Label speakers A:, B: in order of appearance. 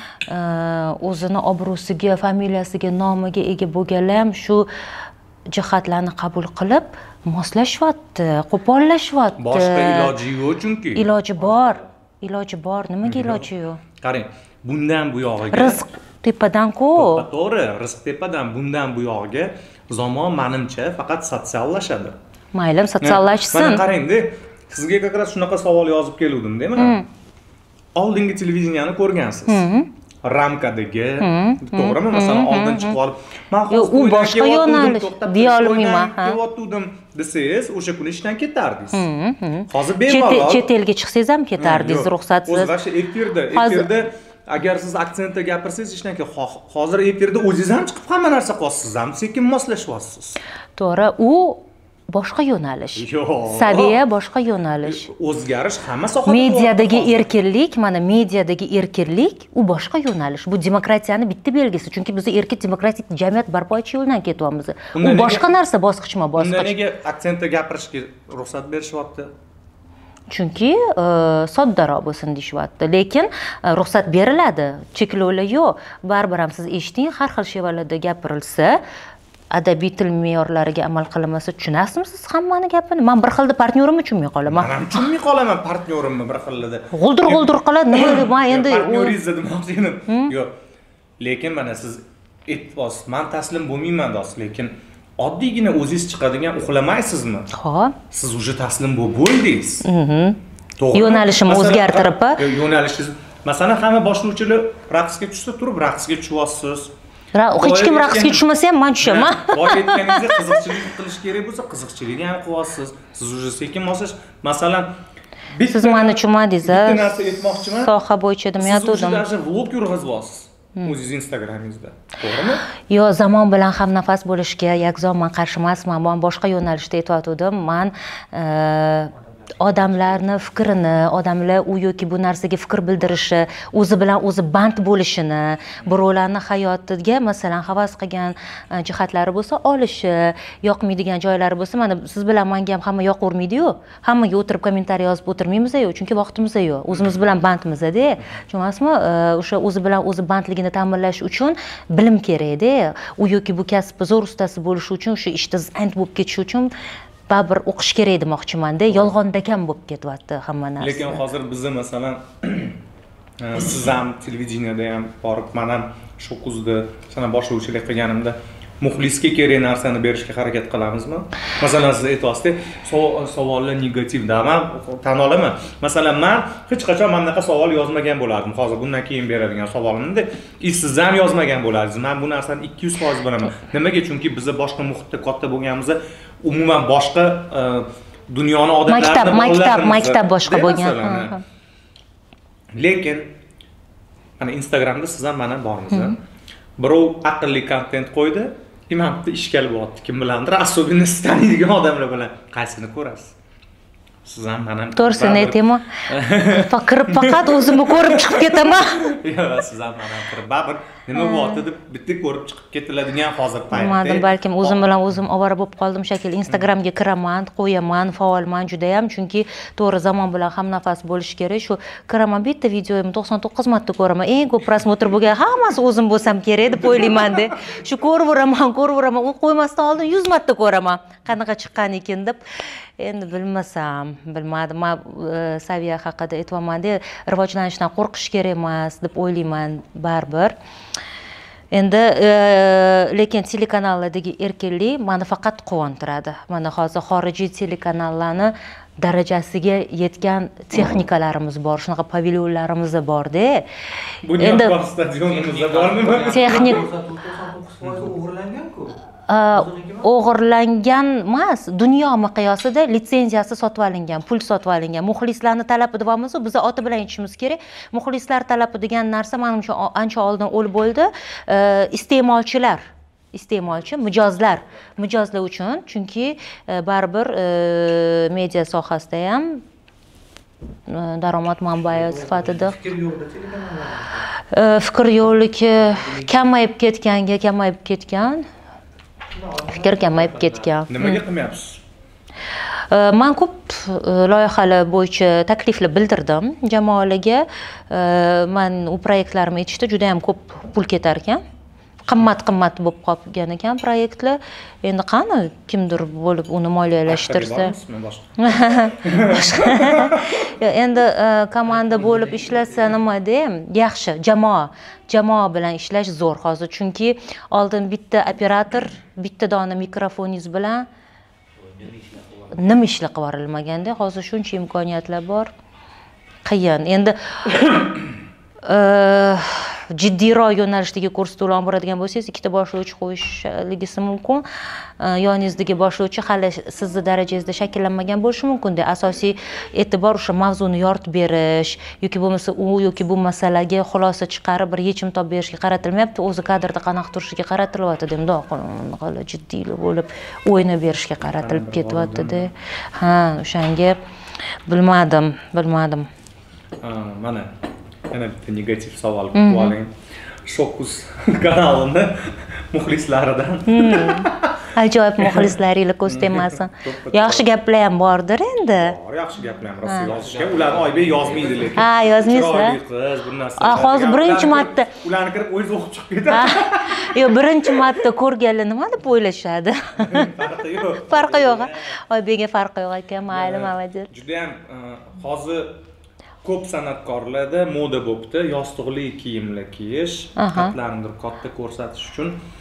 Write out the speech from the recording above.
A: o'zini obro'siga familiyasiga nomiga ega bo'lganlar ham shu jihatlarni qabul qilib moslashyapti qo'pollashyapti.
B: Boshqa iloji yo'q chunki.
A: Iloji bor iloji bor. Nimaga iloji yo'q?
B: Qarang bundan bu yog'iga
A: rizq tepadan-ku
B: to'g'ri rizq tepadan bundan bu yog'iga zamon manimcha faqat sotsiallashadi.
A: Mayli
B: mana
A: sotsiallashsin
B: qarangda sizga как раз shunaqa savol yozib keluvdimda man oldingi televideniyani ko'rgansiz ramkadagi to'g'rimi? Masalan oldin chiqib olib man hozir
A: u boshqa yo'nalish. Deya olmayman,
B: kelayotgandim desangiz o'sha kuni ishdan ketardingiz. Hozir
A: chet el-
B: bemalol
A: chet elga chiqsangiz ham ketardingiz
B: Yo'q,
A: ruxsatsiz.
B: O'zi vashi efirda
A: Hozir-
B: efirda agar siz aksentda gapirsangiz hech narsa ho- hozir efirda o'zingiz ham chiqib hamma narsa qilyapsiz siz ham sekin moslashyapsiz
A: to'g'ri u boshqa yo'nalish.
B: Yo'q.
A: saviya boshqa yo'nalish.
B: O'zgarish hamma sohada
A: mediadagi erkinlik mana mediadagi erkinlik u boshqa yo'nalish. Bu demokratiyani bitta belgisi chunki biz erkin demokratik jamiyat barpo etish yo'lidan ketyapmiz.
B: Unda
A: u boshqa narsa bosqichma
B: unda
A: bosqich
B: nega aksentda gapirishga ruxsat berishyapti?
A: Chunki e, soddaroq bo'lsin deyishyapti. Lekin e, ruxsat beriladi. Cheklovlar yo'q. Baribir ham siz eshiting har xil shevalarda gapirilsa adabiy til me'yorlariga amal qilinmasa tushunasizmi siz hammani gapini? Man bir xilda partnyorim uchunmay qolaman.
B: Man ham tushunmay qolaman partnyorimni bir xillada
A: g'uldir g'uldir qiladi. Nima deb man endi
B: demoqchi edim yo'q. Lekin mana siz aytyapsiz man taslim bo'lmayman deyapsiz lekin oddiygina o'zingiz chiqadigan uxlamaysizmi?
A: Ho'p
B: siz уже taslim bo'lib bo'ldingiz. To'g'rimi?
A: Yo'nalishimni
B: Masalan,
A: o'zgartirib,
B: yo'nalishingiz masalan hamma boshlovchilar raqsga tushsa turib raqsga tushyapsiz
A: hech kim raqsga tushmasa ham man tushaman
B: boya aytganingizda qiziqchilik qilish kerak bo'lsa qiziqchilikni ham qilyapsiz siz уже sekin moslash masalan
A: siz mani tushunmadingiz a
B: bitta narsa aytmoqchiman.
A: Soha bo'yicha
B: siz
A: demayotgandim
B: даже vlog yurg'izyapsiz o'zingiz instagramingizda. To'g'rimi?
A: Yo zamon bilan hamnafas bo'lishga yakzon man qarshi emasman man boshqa yo'nalishda aytayotgandim. Man odamlarni fikrini odamlar u yoki bu narsaga fikr bildirishi o'zi bilan o'zi band bo'lishini birovlarni hayotiga masalan havas qilgan e, jihatlari bo'lsa olishi yoqmaydigan joylari bo'lsa mana siz bilan manga ham hamma yoqavermaydiyu hammaga o'tirib kommentariy yozib o'tirmaymiz-ku chunki vaqtimiz yo'q o'zimiz bilan bandmizda tushunasizmi? E, o'sha o'zi bilan o'zi bandligini ta'minlash uchun bilim kerakda u yoki bu kasbni zo'r ustasi bo'lishi uchun shu ishda zand bo'lib ketish uchun baribir o'qish kerak demoqchimanda. Yolg'ondakam bo'lib ketyapti hamma narsa.
B: Lekin hozir bizni masalan e, siz ham televideniyada ham borib man ham shu kuzda sana boshlovchilik qilganimda muxlisga kerak narsani berishga harakat qilamizmi? Masalan siz aytyapsizda sav- savollar negativda man tan olaman. Masalan man hech qachon mana bunaqa savol yozmagan bo'lardim. Hozir bundan keyin beradigan savolimda и siz ham yozmagan bo'lardingiz. Man bu narsani ikki yuz foiz bilaman. Nimaga? Chunki biza boshqa muhitda katta bo'lganimizda umuman boshqa e, dunyoni odatlarini
A: Maktab- maktab- maktab boshqa bo'lgan.
B: lekin mana instagramda siz ham mana bormiz birov aqlli kontent qo'ydi bitta ishkal bo'lyapti kim bilandir особенно siz taniydigan odamlar bilan. Qaysini ko'rasiz siz ham man ham
A: to'g'risini
B: baribir-
A: aytaymi kirib faqat o'zimni ko'rib chiqib ketaman
B: yo'q siz ham man ham kirib baribir nima bo'lyapti deb bitta ko'rib chiqib ketiladigan hozir paytda
A: bilmadim balkim o'zim bilan o'zim ovora bo'lib qoldim shekilli instagramga kiraman qo'yaman faolman judayam chunki to'g'ri zamon bilan hamnafas bo'lish kerak shu kiraman bitta videoyimni to'qson to'qqiz marta ko'raman eng ko'p prosmotr bo'lgan hammasi o'zim bo'lsam kerak deb o'ylaymanda shu ko'raveraman ko'raveraman u qo'ymasdan oldin yuz marta ko'raman qanaqa chiqqan ekan deb endi bilmasam bilmadim man e, saviya haqida aytyapmanda rivojlanishdan qo'rqish kerak emas deb o'ylayman baribir. Endi e, lekin telekanallardagi erkinlik mani faqat quvontiradi. Mana hozir xorijiy telekanallarni darajasiga yetgan texnikalarimiz bor shunaqa pavilyonlarimiz borda
B: bor stadionimizda bormi?
A: Texnik
C: o'g'irlangan-ku.
A: O'g'irlangan emas dunyo miqyosida litsenziyasi sotib olingan pul sotib olingan. Muxlislarni talabi deyapmizu biza oti bilan aytishimiz kerak. Muxlislar talabi degan narsa manimcha ancha oldin o'lib bo'ldi. E, iste'molchilar iste'molchi mijozlar. Mijozlar uchun chunki e, baribir e, media sohasida ham daromad manbai sifatida.
C: Fikr
A: yo'qligi kamayib ketganga kamayib ketgan fikr kamayib ketgan
B: nimaga qilmayapsiz?
A: Man ko'p e, loyihalar bo'yicha takliflar bildirdim jamoalarga. Man u proyektlarimni aytishda juda yam ko'p pul ketar ekan qimmat qimmat bo'lib qolgan ekan proyektlar. Endi qani kimdir bo'lib uni moliyalashtirsa?
B: Boshqa?
A: Endi e, komanda bo'lib ishlasa nimada ham yaxshi jamoa jamoa bilan ishlash zo'r hozir. Chunki oldin bitta operator bitta dona mikrofoningiz bilan nima ishlar qilib yuborilmaganda hozir shuncha imkoniyatlar bor. Qiyin. Endi Э, jiddiyroq yo'nalishdagi kursda olib boradigan bo'lsangiz ikkita boshlovchi qo'yishligisi mumkin. Э, Yoningizdagi boshlovchi hali sizni darajangizda shakllanmagan bo'lishi mumkinda asosiy e'tibor o'sha mavzuni yoritib berish yoki bo'lmasa u yoki bu masalaga xulosa chiqarib bir yechim topib berishga qaratilmayapti. O'zi kadrda qanaqa turishiga qaratilyaptida mundoq qilib jiddiy bo'lib o'ynab berishga qaratilib ketyaptida ha o'shanga bilmadim bilmadim.
B: Mana yana bitta negativ savol. Kutib oling shokus kanalini muxlislaridan.
A: Ajoyib muxlislaringlar ko'z tegmasin yaxshi gaplar ham bordir endi.
B: Bor yaxshi gaplar ham rosa yozishgan ularni oybek yozmaydi lekin.
A: Ha, yozmaysizlar?
B: chiroyli qiz bir narsa
A: hozir birinchi marta-
B: ularni kirib o'zi o'qib chiqib ketadi.
A: Yo'q birinchi marta ko'rganlar nima deb o'ylashadi?
B: Farqi yo'q.
A: Farqi yo'q oybekga farqi yo'q ekan mayli молодец
B: judayam e, hozir ko'p san'atkorlarda moda bo'libdi yostiqli kiyimlar kiyish qatlarni katta ko'rsatish uchun.